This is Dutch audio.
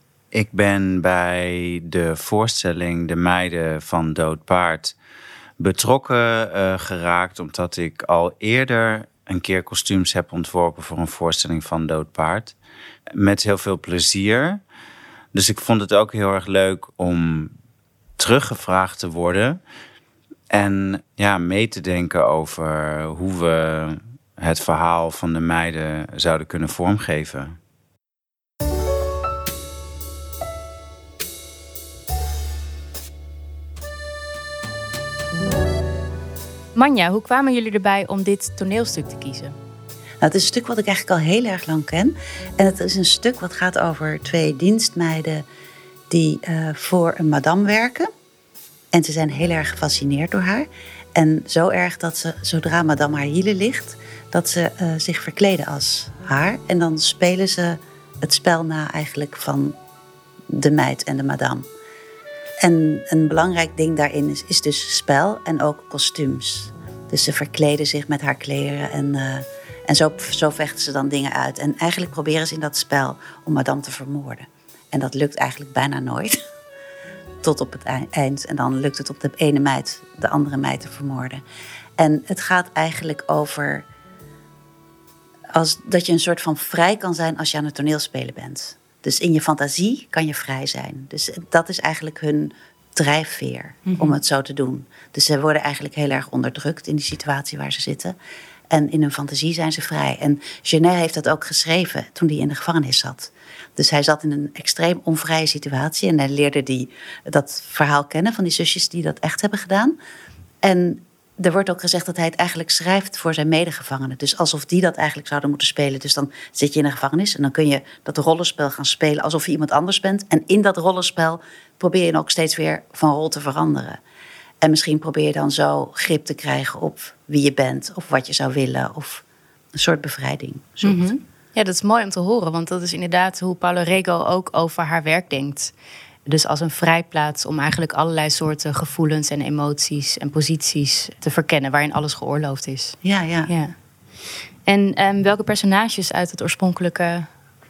Ik ben bij de voorstelling De Meiden van Doodpaard betrokken uh, geraakt omdat ik al eerder een keer kostuums heb ontworpen voor een voorstelling van Doodpaard met heel veel plezier. Dus ik vond het ook heel erg leuk om teruggevraagd te worden. En ja, mee te denken over hoe we het verhaal van de meiden zouden kunnen vormgeven. Manja, hoe kwamen jullie erbij om dit toneelstuk te kiezen? Nou, het is een stuk wat ik eigenlijk al heel erg lang ken. En het is een stuk wat gaat over twee dienstmeiden die uh, voor een madame werken. En ze zijn heel erg gefascineerd door haar. En zo erg dat ze, zodra madame haar hielen ligt, dat ze uh, zich verkleden als haar. En dan spelen ze het spel na eigenlijk van de meid en de madame. En een belangrijk ding daarin is, is dus spel en ook kostuums. Dus ze verkleden zich met haar kleren en... Uh, en zo, zo vechten ze dan dingen uit. En eigenlijk proberen ze in dat spel om madame te vermoorden. En dat lukt eigenlijk bijna nooit. Tot op het eind. En dan lukt het op de ene meid de andere meid te vermoorden. En het gaat eigenlijk over als, dat je een soort van vrij kan zijn als je aan het toneelspelen bent. Dus in je fantasie kan je vrij zijn. Dus dat is eigenlijk hun drijfveer mm -hmm. om het zo te doen. Dus ze worden eigenlijk heel erg onderdrukt in die situatie waar ze zitten. En in hun fantasie zijn ze vrij. En Genet heeft dat ook geschreven toen hij in de gevangenis zat. Dus hij zat in een extreem onvrije situatie. En hij leerde die, dat verhaal kennen van die zusjes die dat echt hebben gedaan. En er wordt ook gezegd dat hij het eigenlijk schrijft voor zijn medegevangenen. Dus alsof die dat eigenlijk zouden moeten spelen. Dus dan zit je in een gevangenis en dan kun je dat rollenspel gaan spelen alsof je iemand anders bent. En in dat rollenspel probeer je ook steeds weer van rol te veranderen. En misschien probeer je dan zo grip te krijgen op wie je bent of wat je zou willen. Of een soort bevrijding zoekt. Mhm. Ja, dat is mooi om te horen, want dat is inderdaad hoe Paula Rego ook over haar werk denkt. Dus als een vrijplaats om eigenlijk allerlei soorten gevoelens en emoties en posities te verkennen waarin alles geoorloofd is. Ja, ja. Ja. En ehm, welke personages uit het oorspronkelijke